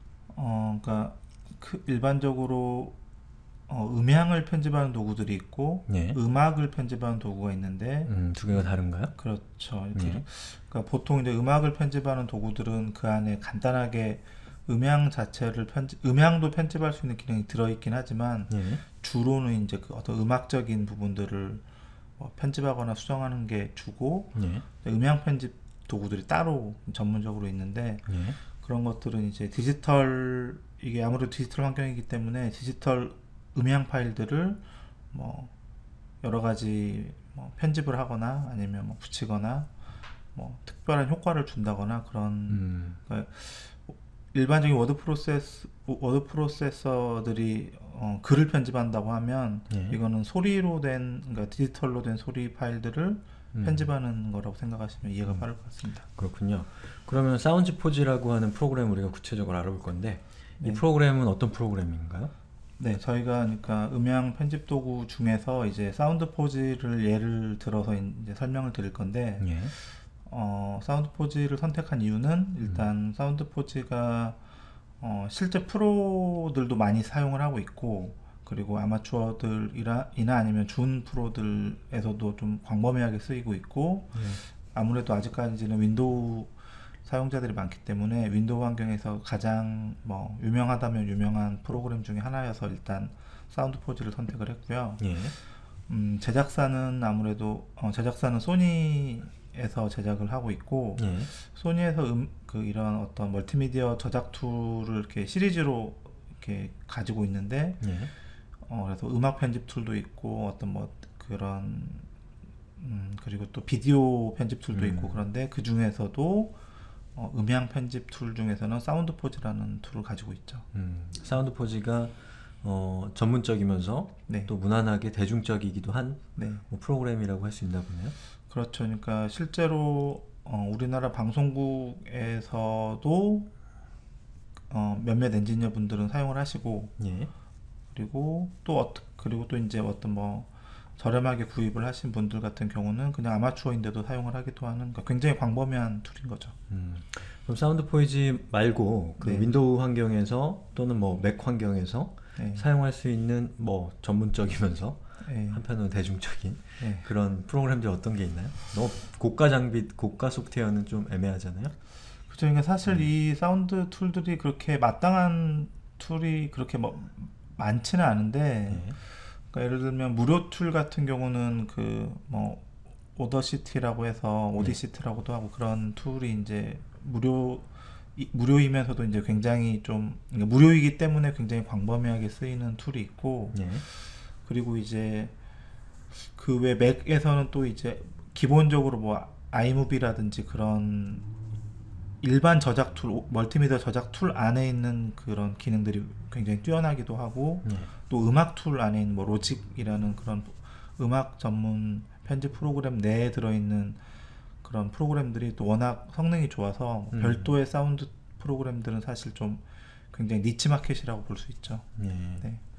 어, 그러니까 그 일반적으로 어, 음향을 편집하는 도구들이 있고 예. 음악을 편집하는 도구가 있는데 음, 두 개가 다른가요? 그렇죠. 예. 그러니까 보통 이제 음악을 편집하는 도구들은 그 안에 간단하게 음향 자체를 편집, 음향도 편집할 수 있는 기능이 들어있긴 하지만 예. 주로는 이제 그 어떤 음악적인 부분들을 뭐 편집하거나 수정하는 게 주고 예. 음향 편집 도구들이 따로 전문적으로 있는데 예. 그런 것들은 이제 디지털 이게 아무래도 디지털 환경이기 때문에 디지털 음향 파일들을 뭐 여러 가지 뭐 편집을 하거나 아니면 뭐 붙이거나 뭐 특별한 효과를 준다거나 그런 음, 그러니까 일반적인 워드 프로세스 워드 프로세서들이 어, 글을 편집한다고 하면 예. 이거는 소리로 된 그러니까 디지털로 된 소리 파일들을 음. 편집하는 거라고 생각하시면 이해가 빠를 것 같습니다. 그렇군요. 그러면 사운드 포지라고 하는 프로그램 우리가 구체적으로 알아볼 건데 이 네. 프로그램은 어떤 프로그램인가요? 네, 저희가 그러니까 음향 편집 도구 중에서 이제 사운드 포지를 예를 들어서 이제 설명을 드릴 건데 예. 어, 사운드 포지를 선택한 이유는 음. 일단 사운드 포지가 어, 실제 프로들도 많이 사용을 하고 있고 그리고 아마추어들이나 이나 아니면 준 프로들에서도 좀 광범위하게 쓰이고 있고 예. 아무래도 아직까지는 윈도우 사용자들이 많기 때문에 윈도우 환경에서 가장 뭐 유명하다면 유명한 프로그램 중에 하나여서 일단 사운드 포지를 선택을 했고요. 예. 음, 제작사는 아무래도 어, 제작사는 소니에서 제작을 하고 있고 예. 소니에서 음, 그 이런 어떤 멀티미디어 저작 툴을 이렇게 시리즈로 이렇게 가지고 있는데 예. 어, 그래서 음악 편집 툴도 있고 어떤 뭐 그런 음, 그리고 또 비디오 편집 툴도 음. 있고 그런데 그 중에서도 어, 음향 편집 툴 중에서는 사운드 포즈라는 툴을 가지고 있죠. 음, 사운드 포지가 어, 전문적이면서 네. 또 무난하게 대중적이기도 한 네. 뭐 프로그램이라고 할 수 있나 보네요. 그렇죠. 그러니까 실제로 어, 우리나라 방송국에서도 어, 몇몇 엔지니어 분들은 사용을 하시고 예. 그리고 또 어떠, 그리고 또 이제 어떤 뭐 저렴하게 구입을 하신 분들 같은 경우는 그냥 아마추어인데도 사용을 하기도 하는 그러니까 굉장히 광범위한 툴인 거죠. 음, 그럼 사운드 포지 말고 그 네. 윈도우 환경에서 또는 뭐 맥 환경에서 네. 사용할 수 있는 뭐 전문적이면서 네. 한편으로 대중적인 네. 그런 프로그램들 어떤 게 있나요? 너무 고가 장비, 고가 소프트웨어는 좀 애매하잖아요. 그죠. 그러니까 사실 네. 이 사운드 툴들이 그렇게 마땅한 툴이 그렇게 뭐 많지는 않은데 예. 그러니까 예를 들면 무료 툴 같은 경우는 그뭐 오더시티라고 해서 네. 오디시트라고도 하고 그런 툴이 이제 무료 이- 무료이면서도 이제 굉장히 좀 그러니까 무료이기 때문에 굉장히 광범위하게 쓰이는 툴이 있고 예. 그리고 이제 그 외 맥에서는 또 이제 기본적으로 뭐 아이무비라든지 그런 일반 저작 툴, 멀티미디어 저작 툴 안에 있는 그런 기능들이 굉장히 뛰어나기도 하고 예. 또 음악 툴 안에 있는 뭐 로직이라는 그런 음악 전문 편집 프로그램 내에 들어있는 그런 프로그램들이 또 워낙 성능이 좋아서 음. 별도의 사운드 프로그램들은 사실 좀 굉장히 니치 마켓이라고 볼 수 있죠. 예. 네.